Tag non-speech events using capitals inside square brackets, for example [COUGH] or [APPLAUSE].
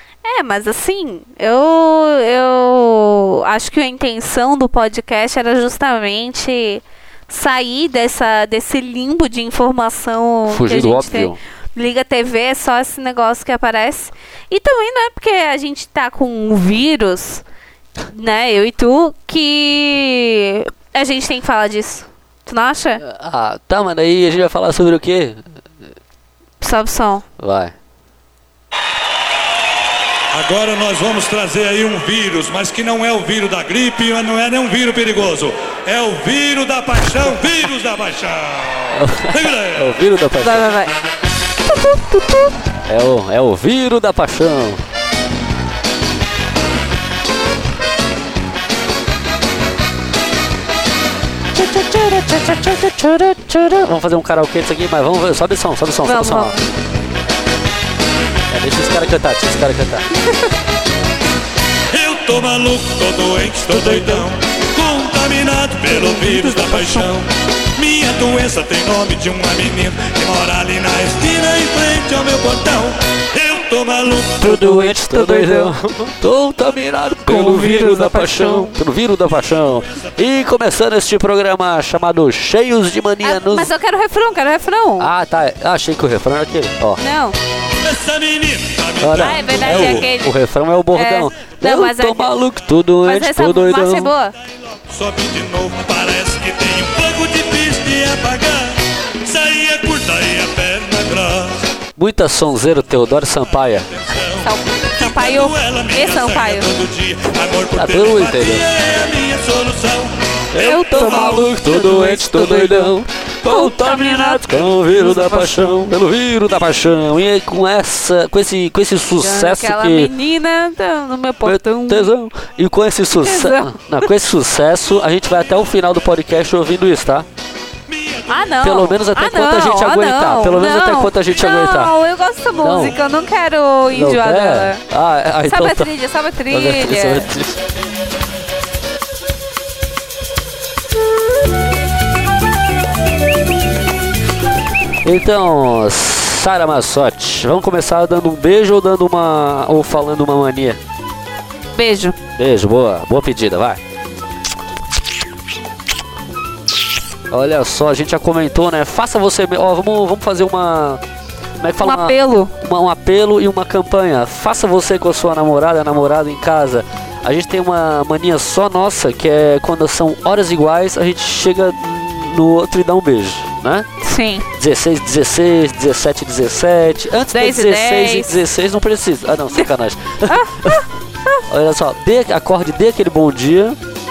É, mas assim, eu, eu acho que a intenção do podcast era justamente sair dessa, desse limbo de informação Fugir que do a gente óbvio. tem. Liga TV, é só esse negócio que aparece. E também não é porque a gente tá com um vírus, né, eu e tu, que a gente tem que falar disso. Tu não acha? Ah, tá, mas aí a gente vai falar sobre o quê? Sobe o som. Vai. Agora nós vamos trazer aí um vírus, mas que não é o vírus da gripe, não é nem um vírus perigoso. É o vírus da paixão, vírus da paixão. Segura aí. É o vírus da paixão. Vai, vai, vai. É o, é o vírus da paixão. Vamos fazer um karaokê disso aqui, mas vamos ver. Sobe o som, sobe o som, sobe o Vamos, som. vamos. É, deixa os caras cantar, deixa os caras cantar. Eu tô maluco, tô doente, tô doidão. Contaminado pelo vírus da paixão. Minha doença tem nome de uma menina que mora ali na esquina em frente ao meu portão. Eu tô maluco, Tô doente, tô doidão. [LAUGHS] Contaminado pelo vírus da paixão. Pelo vírus da paixão. E começando este programa chamado Cheios de Mania Ah, nos. mas eu quero refrão, quero refrão. Ah, tá. Achei que o refrão era aquele. Ó. Não. essa menina tá me Olha, Ah, é verdade, o, aquele. o refrão é o bordão. Não, eu mas tô é- maluco, tô doente, Mas essa tô doidão. massa é boa. Sobe de novo, parece que tem um pouco difícil de apagar. Saia curta e a perna grossa. Muita sonzeiro, Teodoro Sampaio. Sal- Sampaio. Quando ela me E Sampaio. assanha todo dia, amor por Tá ter tudo empatia entendendo. é a minha solução. Eu tô maluco, tô doente, tô doidão. Contaminado com o vírus da paixão, pelo vírus da paixão. E com essa, com esse, com esse sucesso Aquela que menina tá no meu portão. tesão. E com esse sucesso, Tesão. não, com esse sucesso, a gente vai até o final do podcast ouvindo isso, tá? Ah, não. Pelo menos até ah, quanto a não. gente ah, aguentar. não. Pelo menos Não. até quanto a gente não, aguentar. Não, eu gosto dessa música. Eu não quero Não, enjoar é? dela. Ah, é, ah, então Sabe a tá. trilha, sabe a Sabe a trilha, sabe a trilha. trilha. Então, Sara Massotti, vamos começar dando um beijo ou dando uma. ou falando uma mania? Beijo. Beijo, boa, boa pedida, vai. Olha só, a gente já comentou, né? Faça você. me- Ó, vamos, vamos fazer uma. Como é que fala? um Uma- apelo. uma- um apelo e uma campanha. Faça você com a sua namorada, namorado em casa. A gente tem uma mania só nossa, que é quando são horas iguais, a gente chega no outro e dá um beijo, né? Sim. 16, 16, 17, 17. Antes de 10 e 16 e 10. 16 não precisa. Ah, não, sacanagem. Olha só, dê, acorde, dê aquele bom dia.